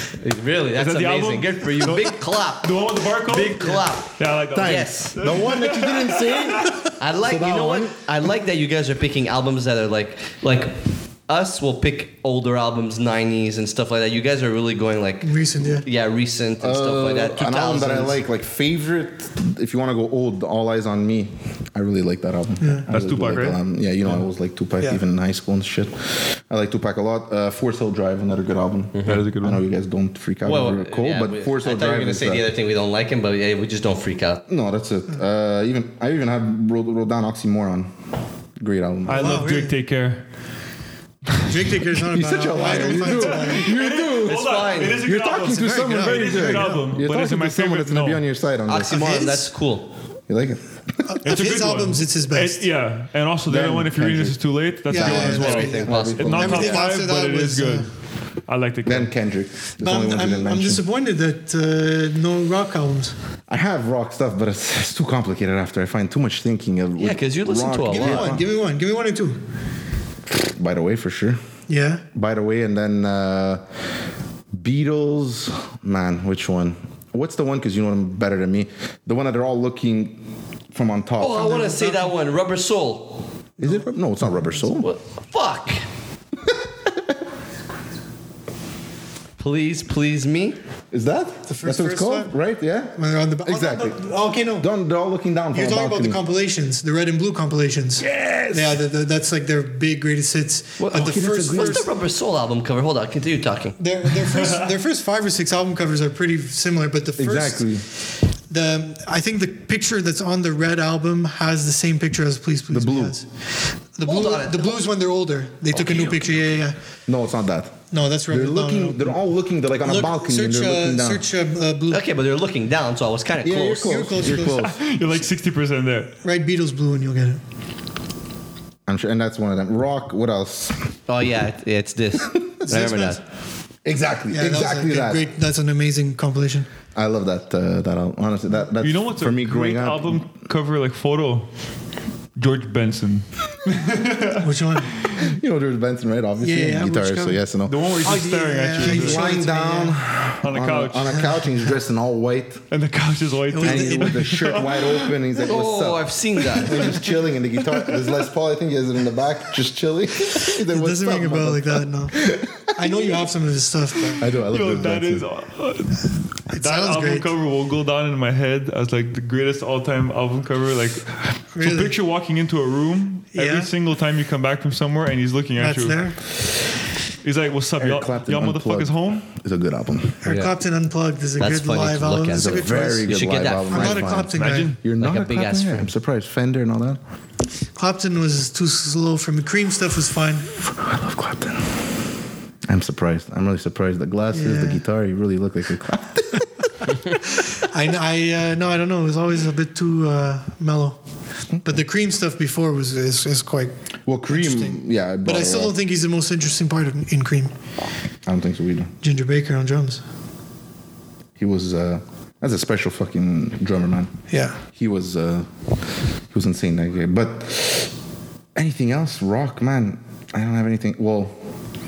really, that's that the amazing. album? Good for you. Big clap. The one with the barcode. Big clap. Yeah, I like that. one. Yes, The one that you didn't say. I like. So you that know one- what? I like that you guys are picking albums that are like like us will pick older albums, 90s and stuff like that. You guys are really going like Recent, yeah. yeah, recent and stuff like that. 2000s. Uh, an album that I like, like favorite. If you want to go old, All Eyes on Me. I really like that album. Yeah. That's Tupac, right? yeah, you know, I was like Tupac Yeah. even in high school and shit. I like Tupac a lot. Uh, Force Hill Drive, another good album. That is a good I know one. you guys don't freak out Well, over Cole, yeah, but we- Force I Hill thought you were gonna Drive is say uh, the other thing we don't like him, but yeah, we just don't freak out. no, that's it. Uh, even I even have wrote, wrote down Oxymoron. Great album. I love really? Drake. Take care. Drake Dicker's not a You're bad such a album. I liar. don't You find do. it bad. You do. It's fine. It is a You're good talking album. to very someone good. very It is a good good. album, You're but talking it's in my to someone favorite- that's gonna be no. on your side on this. Oxymoron, his? that's cool. You like it? Of It's a his good one. albums, it's his best. It- yeah, and also the Then other one, if you're reading this is too late, that's Yeah, a good yeah, one as well. everything possible. It's not top Everything after five, but that it is was, good. uh, I like the. Then Kendrick. That's the But only one I'm, you didn't I'm, I'm mention. disappointed that uh, no rock albums. I have rock stuff, but it's, it's too complicated after. I find too much thinking of. Yeah, 'cause you listen rock to a and Give me lot. hip-hop. one. Give me one. Give me one or two. By the way, for sure. Yeah. By the way, and then uh, Beatles. Man, which one? What's the one? Because you know them better than me. The one that they're all looking from on top. Oh, I want to say that one, Rubber Soul. Is it? rub- No, it's not Rubber Soul. What? Fuck. please, please me. Is that? That's first- what it's first called, one? right? Yeah. When they're on the oh, Exactly. no, no, okay, no. Don't they're all looking down from You're a talking about the balcony. compilations, the red and blue compilations. Yes. Yeah, the, the, that's like their big greatest hits. Well, but okay, the that's a first, great- first What's the Rubber Soul album cover? Hold on, continue talking. their, their first their first five or six album covers are pretty similar, but the first Exactly. the I think the picture that's on the red album has the same picture as Please Please blue. Me has. The Hold blue, on. the blues when they're older. They took a Okay, new okay, picture. Yeah, yeah, yeah. No, it's not that. No, that's right. They're looking. They're all looking. They're like on a balcony. and Search, they're uh, looking down. search uh, uh, blue. Okay, but they're looking down, so I was kind of yeah, you're close. close. You're You're close. close, You're like 60% there. Right, Beatles blue, and you'll get it. I'm sure, and that's one of them. Rock. What else? Oh yeah, it- it's this. I remember Sixpence. that. Exactly. Yeah, exactly that. that. was a good- Great. That's an amazing compilation. I love that. Uh, that album. Honestly, that that's You know what's for a me growing great up. album cover, like photo? George Benson. Which one? You know George Benson, right? Obviously, and Yeah, yeah, which guitarist. So cover? yes, and The no. one where he's Oh, just staring yeah, at you yeah, He's yeah. lying down on the on, couch. A, on a couch, and he's dressed in all white, and the couch is white. It was too. and he, with the shirt wide open. And he's like, "What's Oh, up?" I've seen that. And he's chilling, and the guitar. There's Les Paul. I think he has it in the back, just chilling. He's like, It "What's doesn't up, ring a bell mother-" like that. No. I know you have some of his stuff. But I do. I love Yo, George that Benson. is. it That sounds album great. cover will go down in my head as like the greatest all-time album cover. Like, Really? so picture walking into a room Yeah. every single time you come back from somewhere, and he's looking at That's you. there. He's like, "What's up, Eric y'all? Clapton Y'all Unplugged. motherfuckers home?" It's a good album. Eric Yeah. Clapton Unplugged is a That's good funny to live look album. at. It's a It's a good very choice. You good should live get that album. for I'm not Fine. a Clapton Imagine. guy. You're Like not a a, big Clapton ass guy. friend. I'm surprised Fender and all that. Clapton was too slow for me. Cream stuff was fine. I love Clapton. I'm surprised. I'm really surprised. The glasses, the Yeah. guitar, you really look like a Clapton. I, I uh, no, I don't know. It was always a bit too uh, mellow. But the cream stuff before was is, is quite. well, Interesting. Cream, yeah. But I still don't think he's the most interesting part of, in Cream. I don't think so either. Ginger Baker on drums. He was, uh, that's a special fucking drummer, man. Yeah. He was, uh, he was insane, that guy. But anything else? Rock, man. I don't have anything. Well,